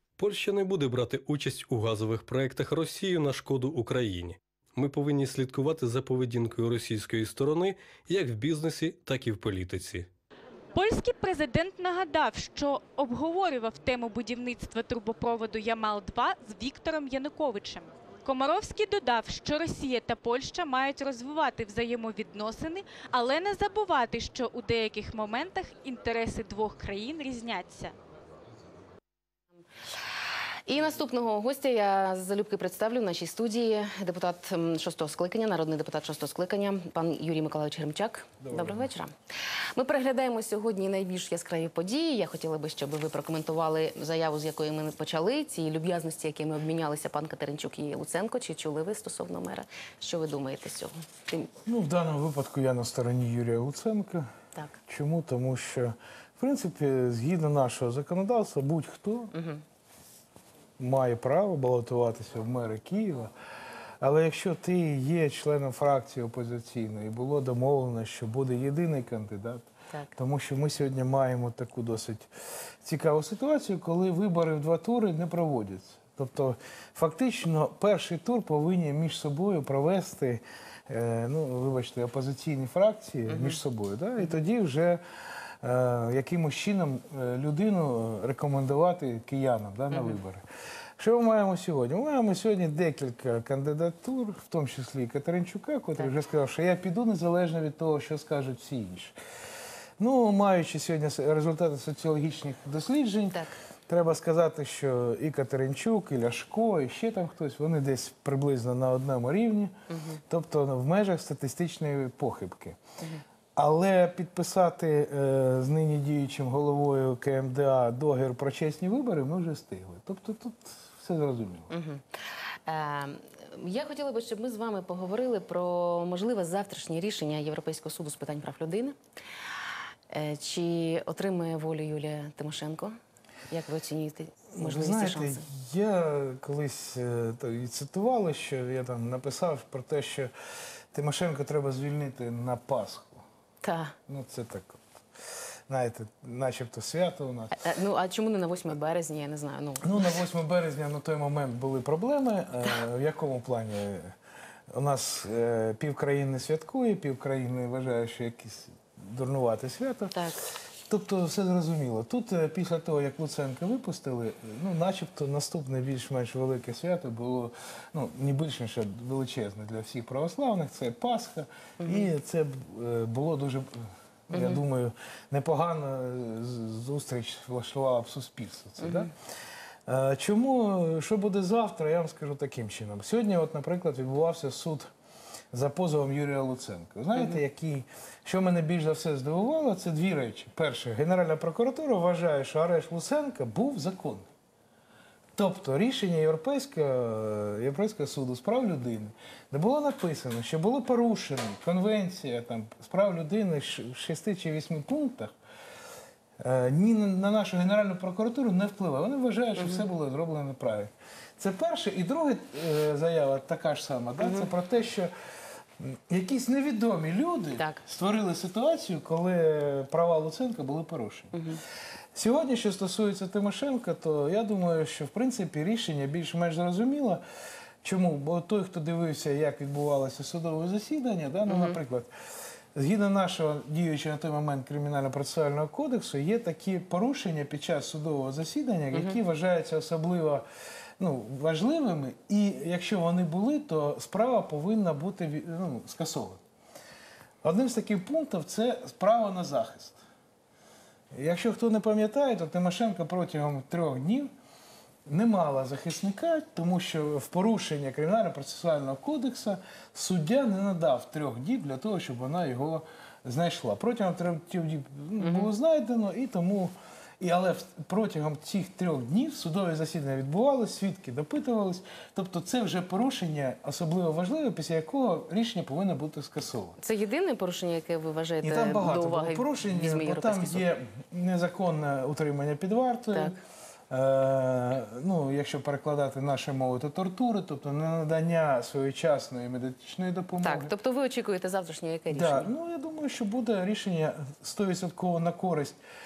Польща не буде брати участь у газових проектах Росії на шкоду Україні. Ми повинні слідкувати за поведінкою російської сторони як в бізнесі, так і в політиці. Польський президент нагадав, що обговорював тему будівництва трубопроводу Ямал-2 з Віктором Януковичем. Комаровський додав, що Росія та Польща мають розвивати взаємовідносини, але не забувати, що у деяких моментах інтереси двох країн різняться. І наступного гостя я залюбки представлю в нашій студії депутат шостого скликання, народний депутат шостого скликання, пан Юрій Миколайович Гремчак. Доброго, вечора. Ми переглядаємо сьогодні найбільш яскраві події. Я хотіла би, щоб ви прокоментували заяву, з якої ми почали, ці люб'язності, якими обмінялися пан Катеринчук і Луценко. Чи чули ви стосовно мера? Що ви думаєте з цього? Тим Ну, в даному випадку я на стороні Юрія Луценка. так. Чому? Тому що, в принципі, згідно нашого законодавства, будь-хто має право балотуватися в мери Києва. Але якщо ти є членом фракції опозиційної, було домовлено, що буде єдиний кандидат, Так. тому що ми сьогодні маємо таку досить цікаву ситуацію, коли вибори в два тури не проводяться. Тобто, фактично, перший тур повинні між собою провести, е, ну, вибачте, опозиційні фракції між собою. Да? І тоді вже якимось чином е, людину рекомендувати киянам да, на вибори. Що ми маємо сьогодні? Ми маємо сьогодні декілька кандидатур, в тому числі і Катеринчука, який вже сказав, що я піду незалежно від того, що скажуть всі інші. Ну, маючи сьогодні результати соціологічних досліджень, Так. треба сказати, що і Катеринчук, і Ляшко, і ще там хтось, вони десь приблизно на одному рівні, тобто в межах статистичної похибки. Але підписати е, з нині діючим головою КМДА договір про чесні вибори ми вже встигли. Тобто тут все зрозуміло. Мгм. Е, Я хотіла би, щоб ми з вами поговорили про можливе завтрашнє рішення Європейського суду з питань прав людини. Е, Чи отримає волю Юлія Тимошенко? Як ви оцінюєте можливість знаєте, шанси? я колись е, то і цитувала, що я там написав про те, що Тимошенко треба звільнити на Пасху. Так. Ну, це так. знаєте, начебто свято у нас. Е, Ну а чому не на 8 березня? Я не знаю. Ну Ну, на 8 березня на той момент були проблеми. Е, В якому плані? У нас е, півкраїни святкує, півкраїни вважає, що якесь дурнувате свято. так. Тобто все зрозуміло. Тут е, після того, як Луценка випустили, ну начебто наступне більш-менш велике свято було ну не більш ніж величезне для всіх православних. Це Пасха, і це е, було дуже. е, Я думаю, непогано е, зустріч влаштувала б суспільство. Це, да? Е, Чому що буде завтра? Я вам скажу таким чином. Сьогодні, от, наприклад, відбувався суд за позовом Юрія Луценка. Знаєте, який, що мене більш за все здивувало, це дві речі. Перше, Генеральна прокуратура вважає, що арешт Луценка був законний. Тобто рішення Європейського, Європейського суду з прав людини, де було написано, що було порушено конвенція там, з прав людини в шести чи вісьми пунктах, е, ні на на нашу Генеральну прокуратуру не впливає. Вони вважають, що все було зроблено правильно. Це перше. І друга е, заява така ж сама. Да? Це про те, що якісь невідомі люди Так. створили ситуацію, коли права Луценка були порушені. Сьогодні, що стосується Тимошенка, то я думаю, що в принципі рішення більш-менш зрозуміло. Чому? Бо той, хто дивився, як відбувалося судове засідання, да, ну, наприклад, згідно нашого діючого на той момент кримінально-процесуального кодексу, є такі порушення під час судового засідання, які вважаються особливо ну, важливими, і якщо вони були, то справа повинна бути ну, скасована. Одним з таких пунктів це право на захист. Якщо хто не пам'ятає, то Тимошенко протягом трьох днів не мала захисника, тому що в порушення кримінально-процесуального кодексу суддя не надав трьох діб для того, щоб вона його знайшла. Протягом трьох діб ну, було знайдено, і тому. І, але протягом цих трьох днів судові засідання відбувалися, свідки допитувались. Тобто це вже порушення особливо важливе, після якого рішення повинно бути скасоване. Це єдине порушення, яке ви вважаєте І там багато до уваги порушень, бо там є незаконне утримання під вартою. Е, ну, якщо перекладати нашою мовою, то тортури, тобто не надання своєчасної медичної допомоги. Так, тобто ви очікуєте завтрашнє яке рішення? Да, ну я думаю, що буде рішення 100% на користь